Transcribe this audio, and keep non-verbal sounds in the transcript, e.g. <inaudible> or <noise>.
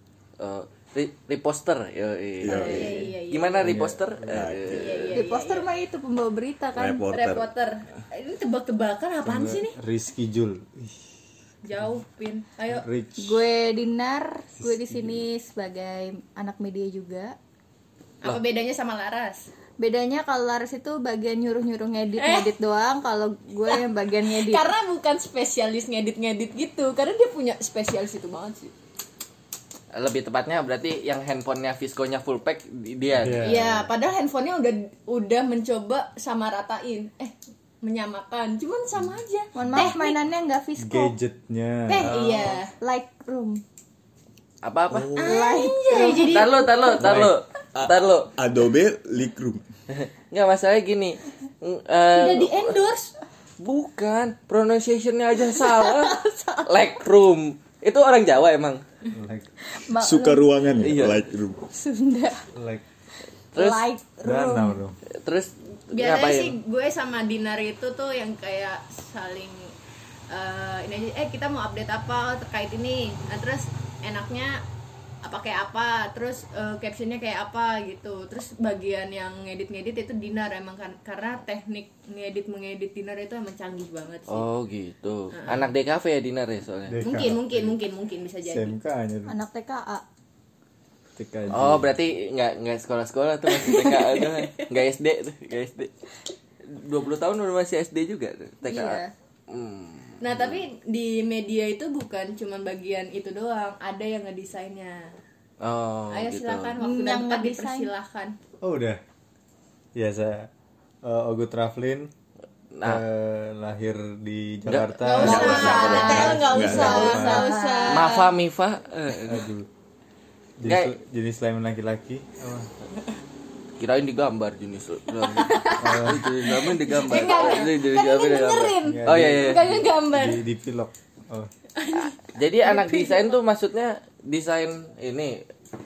Eh, re- reposter. Yoi. iya, iya, iya. Gimana reposter? Eh, Iya, iya, Di poster mah itu pembawa berita kan. Reporter. reporter ini tebak-tebakan apaan sih nih Rizky Jul Ih, jauh pin ayo Rich Gue Dinar, gue di sini sebagai anak media juga. apa bedanya sama Laras Bedanya kalau Laras itu bagian nyuruh-nyuruh ngedit ngedit doang, kalau gue yang bagian ngedit. Eh. karena bukan spesialis ngedit-ngedit gitu karena dia punya spesialis itu banget sih lebih tepatnya berarti yang handphonenya Visco-nya full pack di- dia. Iya, padahal handphonenya udah udah mencoba sama ratain, eh menyamakan, cuman sama aja. Mohon maaf mainannya nggak Visco, gadgetnya Eh iya, Lightroom. Apa-apa? Oh. anjay jadi Tar lu, tar lu, tar lu. Tar lu. Adobe Lightroom. Nggak masalah gini. Ng- eh, udah di endorse. bukan pronunciation-nya <laughs> aja salah. Lightroom. Itu orang Jawa emang. like Suka ruangan ya, Iya. Lightroom. Sunda. like Terus danau dong terus Biasanya ngapain? sih gue sama Dinar itu tuh yang kayak saling eh, ini aja, eh kita mau update apa terkait ini. Nah, terus enaknya apa kayak apa, terus eh, captionnya kayak apa gitu. Terus bagian yang ngedit-ngedit itu Dinar emang kan karena teknik ngedit mengedit Dinar itu emang canggih banget sih. Oh gitu. Anak DKV ya Dinar ya soalnya. Mungkin mungkin mungkin mungkin bisa jadi. SMK hanya Anak Ah, TKA. TKJ Oh berarti nggak nggak sekolah-sekolah tuh masih <laughs> TKA doang. Nggak SD tuh, nggak SD. 20 tahun udah masih SD juga tuh, TKA. Iya. Hmm. Nah tapi di media itu bukan cuma bagian itu doang, ada yang ngedesainnya. Oh, Ayo gitu. silakan waktu Yang dan tempat ngedesain. dipersilahkan. oh udah biasa Eh, Ogut Raflin Nah. eh, lahir di Jakarta Nggak usah, detail nggak Nggak, usah, nggak nggak usah. Mafa Mifa. eh, Aduh. Kayak- Jenis, jenis lain laki-laki Apa? kirain digambar jenis lu. Digambar digambar. Enggak, enggak. Kan Jadi ini digambar, digambar. dengerin. Oh iya iya. Bukan gambar. di, di pilok oh. Jadi anak desain tuh maksudnya desain ini